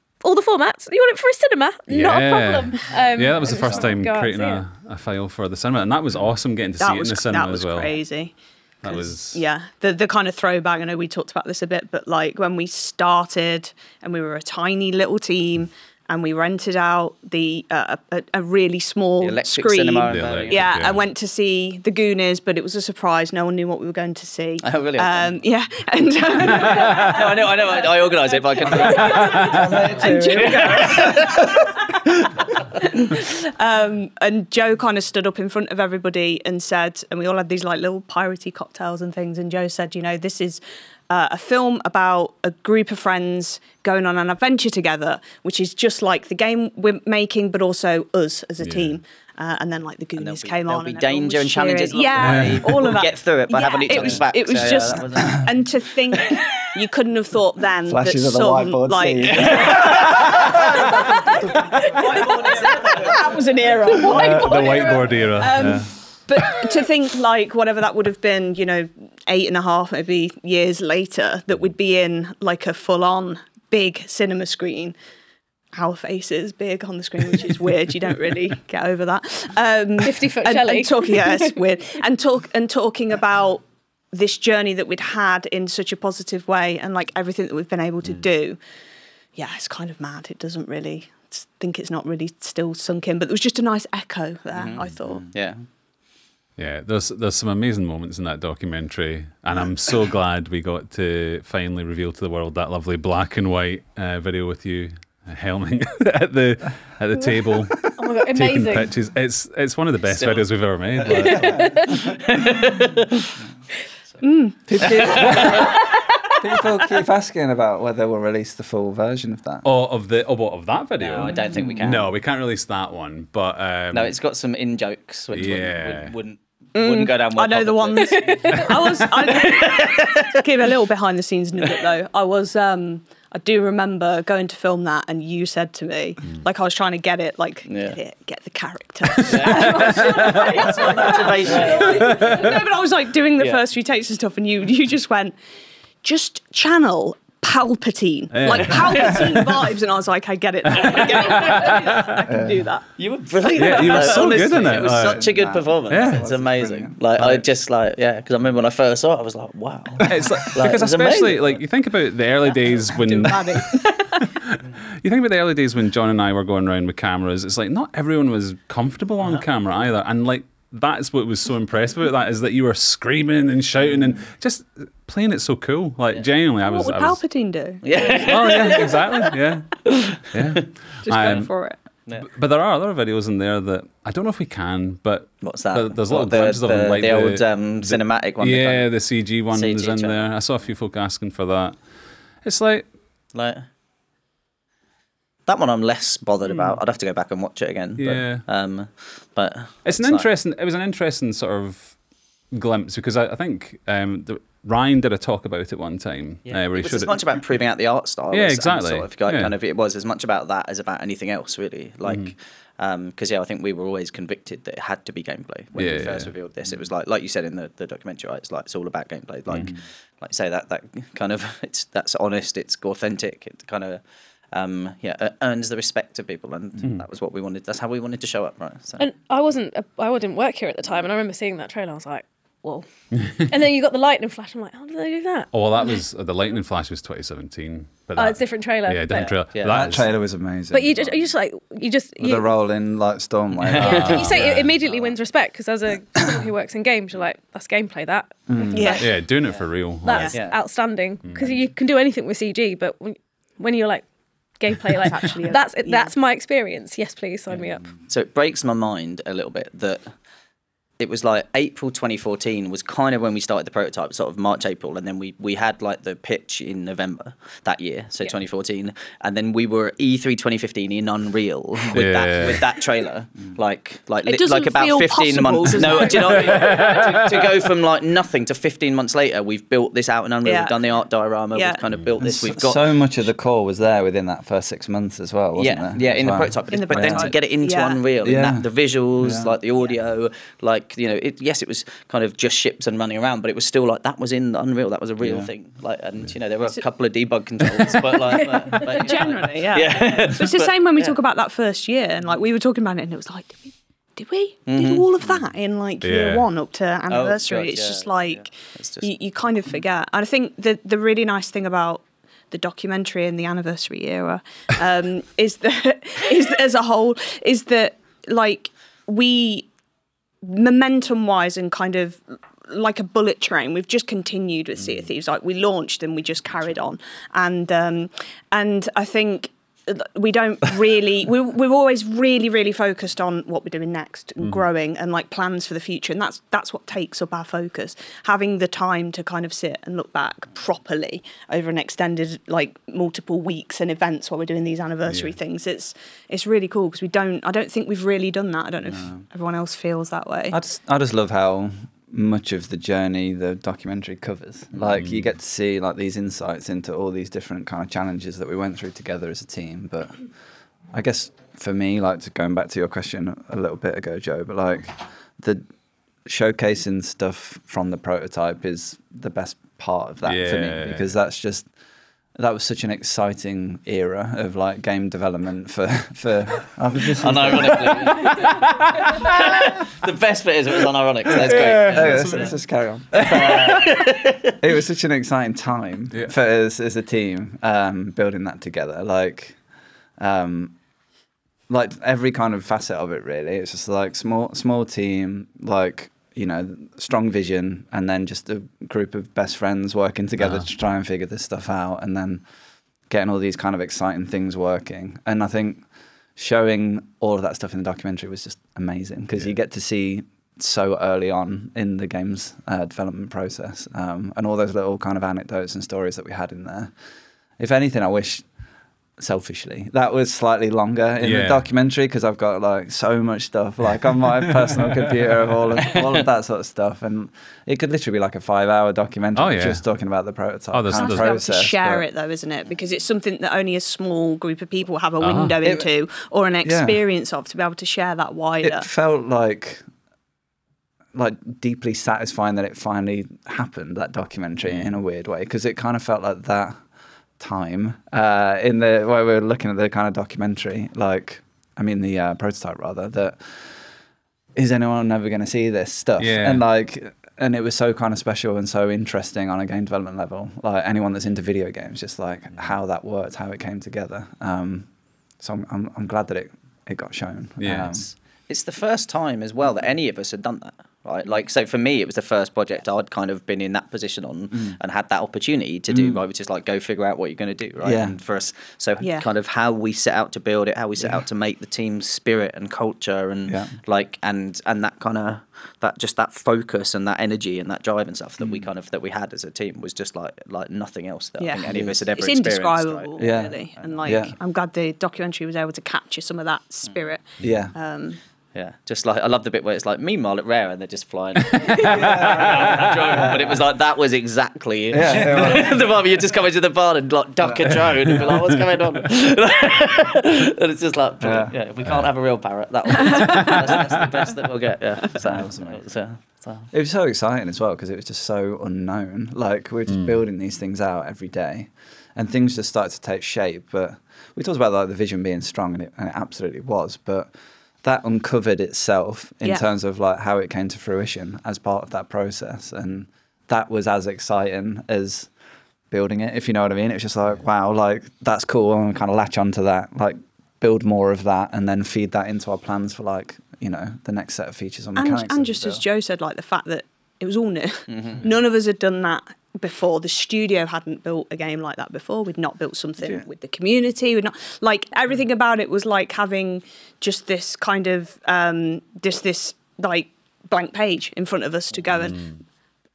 all the formats. You want it for a cinema? Not a problem. Um, yeah, that was the first time go out creating a, a file for the cinema, and that was awesome getting to see that it in the cinema that was as well. crazy. That was yeah the the kind of throwback. I know we talked about this a bit, but like when we started and we were a tiny little team and we rented out the uh, a, a really small The electric screen. cinema. The and, uh, electric- yeah, Yeah. I went to see the Goonies, but it was a surprise. No one knew what we were going to see. Oh, really? Um, yeah, and No, I know, I know. I, I organised it, but I couldn't. and Joe, um, and Joe kind of stood up in front of everybody and said, and we all had these like little piratey cocktails and things. And Joe said, you know, this is uh, a film about a group of friends going on an adventure together, which is just like the game we're making, but also us as a Yeah. team. Uh, and then like the Goonies be- came there'll on. be and danger and challenges cheering. along Yeah, all of that. Get through it by Yeah, having each it other's was. It was So, yeah, just, that was, and to think you couldn't have thought then Flashes that of the some whiteboard like scene. that was an era. uh, the whiteboard era. Um, yeah. But to think like whatever that would have been, you know, eight and a half maybe years later, that we'd be in like a full-on big cinema screen. Our faces big on the screen, which is weird. You don't really get over that. Um, 50 foot and, Shelley. and talking, yeah, it's weird. And talk and talking about this journey that we'd had in such a positive way, and like everything that we've been able to do. Yeah, it's kind of mad. It doesn't really I think it's not really still sunk in, but there was just a nice echo there. I thought. yeah. Yeah, there's there's some amazing moments in that documentary, and I'm so glad we got to finally reveal to the world that lovely black and white uh, video with you uh, helming at the at the table Oh my god, taking amazing. pictures. It's it's one of the best Still- videos we've ever made. like. People keep asking about whether we'll release the full version of that. oh, of the oh, what of that video? No, I don't think we can. No, we can't release that one. But um, No, it's got some in jokes which Yeah. wouldn't, wouldn't, wouldn't go down well. I know the ones. I was. I, to give a little behind the scenes nugget though. I was. um I do remember going to film that, and you said to me, like I was trying to get it, like Yeah. get it, get the character. That's my Motivation. no, but I was like doing the Yeah. first few takes and stuff, and you you just went, just channel Palpatine, Yeah. like Palpatine vibes, and I was like, I get it. I, get it. I can do that. You were brilliant. Yeah, you were Like, so good in it, It was like- such a good performance. Yeah. it's amazing. brilliant. Like I just like yeah, because I remember when I first saw it, I was like, wow. it's like, Like, because it's especially amazing. like you think about the early days when You think about the early days when John and I were going around with cameras, it's like not everyone was comfortable Uh-huh. on camera either. And like that's what was so impressive about that is that you were screaming and shouting and just playing it so cool. Like genuinely, I was. what would I was Palpatine do? Yeah. oh yeah, exactly. Yeah, yeah. Just Um, going for it. But there are other videos in there that I don't know if we can, but What's that? but there's little What, the, glimpses of them, like the old um, cinematic one. that Yeah, the CG one CG is in trailer. there. I saw a few folk asking for that. It's like of, like that one. I'm less bothered about. I'd have to go back and watch it again. Hmm. Yeah. But, um, but it's an like- interesting. It was an interesting sort of glimpse because I, I think um, the, Ryan did a talk about it one time uh, where he it was as much about proving out the art style. Yeah, as, exactly. Sort of, like, Yeah. kind of, it was as much about that as about anything else, really. Like, Mm-hmm. because yeah, I think we were always convicted that it had to be gameplay when Yeah, we first yeah. revealed this. It was like, like you said in the, the documentary, right? It's like it's all about gameplay. Like, Mm-hmm. like say that that kind of it's that's honest. It's authentic. It kind of. Um, yeah, uh, earns the respect of people, and Mm-hmm. that was what we wanted. That's how we wanted to show up, right? So. And I wasn't, I didn't work here at the time, and I remember seeing that trailer. I was like, whoa. and then you got the lightning flash. I'm like, how did they do that? Oh, well, that was the lightning flash was 2017. But Oh, it's a different trailer. Yeah, different but- trailer. Yeah. That That is- trailer was amazing. But you just, you just like, you just, With you, the roll in like Storm like that. yeah, you say it immediately wins respect because as a someone who works in games, you're like, that's gameplay. That mm. Yeah. Yeah, doing it for real. that's Yeah. outstanding mm. because you can do anything with CG, but when, when you're like gameplay, like actually a- that's yeah. that's my experience. Yes, please sign me up. So it breaks my mind a little bit that it was like April 2014 was kind of when we started the prototype, sort of March, April, and then we, we had like the pitch in November that year, so Yeah. 2014, and then we were E E3 2015 in Unreal with Yeah. that with that trailer, mm. like like It li- like about feel 15 possible, months. No, it? do you know what I mean? to, to go from like nothing to 15 months later, we've built this out in Unreal, Yeah. we've done the art diorama, Yeah. we've kind of built this, we've got so much of the core was there within that first six months as well, wasn't yeah, there? yeah, As in the prototype. In the but then to get it into Yeah. Unreal, Yeah. in that, the visuals, Yeah. like the audio, like you know, it, yes, it was kind of just ships and running around, but it was still like that was in the Unreal. That was a real Yeah. thing. Like, and you know, there were a couple of debug controls, but like, but, but, you know, Generally, yeah. yeah. But it's the same when we talk about that first year, and like we were talking about it, and it was like, did we, did we did all of that in like year one up to anniversary? God, it's yeah, just like yeah. It's just- you, you kind of forget. And I think the the really nice thing about the documentary in the anniversary era um, is that is that as a whole is that like we momentum wise and kind of like a bullet train we've just continued with sea of thieves. Like we launched and we just carried on. And um and i think we don't really we, we've always really really focused on what we're doing next and mm-hmm. growing and like plans for the future. And that's that's what takes up our focus. Having the time to kind of sit and look back properly over an extended like multiple weeks and events while we're doing these anniversary Yeah. things it's it's really cool because we don't i don't think we've really done that. I don't know if everyone else feels that way. I just, I just love how much of the journey the documentary covers. Like you mm. get to see like these insights into all these different kind of challenges that we went through together as a team. But I guess for me, like to going back to your question a little bit ago, Joe, but like the showcasing stuff from the prototype is the best part of that for me because that's just that was such an exciting era of like game development for for. I was just Unironically. the best bit is it was unironic. So that's great. Okay, let's, let's just carry on. it was such an exciting time Yeah. for us as a team um, building that together. Like, um, like every kind of facet of it. Really, it's just like small, small team. Like you know, strong vision, and then just a group of best friends working together to try and figure this stuff out, and then getting all these kind of exciting things working. And I think showing all of that stuff in the documentary was just amazing because you get to see so early on in the game's uh, development process um, and all those little kind of anecdotes and stories that we had in there. If anything, I wish selfishly that was slightly longer in Yeah. the documentary because I've got like so much stuff like on my personal computer of all of all of that sort of stuff and it could literally be like a five hour documentary Oh, yeah. just talking about the prototype Oh, there's- kind nice of to be process, to share but- it though, isn't it? Because it's something that only a small group of people have a Ah. window It- into or an yeah. experience of to be able to share that wider. it felt like like deeply satisfying that it finally happened that documentary in a weird way because it kind of felt like that time uh, in the where we were looking at the kind of documentary like I mean the uh, prototype rather that is anyone ever going to see this stuff? Yeah. and like and it was so kind of special and so interesting on a game development level. Like anyone that's into video games just like how that worked how it came together. Um, so I'm, I'm, I'm glad that it, it got shown. Yeah. Um, it's the first time as well that any of us had done that right like so for me it was the first project i'd kind of been in that position on Mm. and had that opportunity to do right which is like go figure out what you're going to do right Yeah. and for us so Yeah. kind of how we set out to build it how we set out to make the team's spirit and culture and Yeah. like and and that kind of that just that focus and that energy and that drive and stuff that Mm. we kind of that we had as a team was just like like nothing else that Yeah. i think any of us had ever it's experienced indescribable, right? Yeah. really. And like, Yeah. I'm glad the documentary was able to capture some of that spirit. Yeah. Um, Yeah, just like I love the bit where it's like meanwhile at Rare and they're just flying. but it was like that was exactly Yeah, the moment you just come into the bar and like duck a drone and be like, "What's going on?" and it's just like, brilliant. yeah. if we can't have a real parrot, that that's, that's the best that we'll get. Yeah, so, so, so. It was so exciting as well because it was just so unknown. Like we're just mm. building these things out every day, and things just started to take shape. But we talked about like the vision being strong, and it, and it absolutely was. But that uncovered itself in Yeah. terms of like how it came to fruition as part of that process, and that was as exciting as building it. If you know what I mean, it was just like wow, like that's cool. and kind of latch onto that, like build more of that, and then feed that into our plans for like you know the next set of features on and, mechanics. that and just as. Joe said, like the fact that it was all new. Mm-hmm. None of us had done that before. The studio hadn't built a game like that before. We'd not built something Yeah. with the community. We'd not like everything about it was like having just this kind of um, just this like blank page in front of us to go and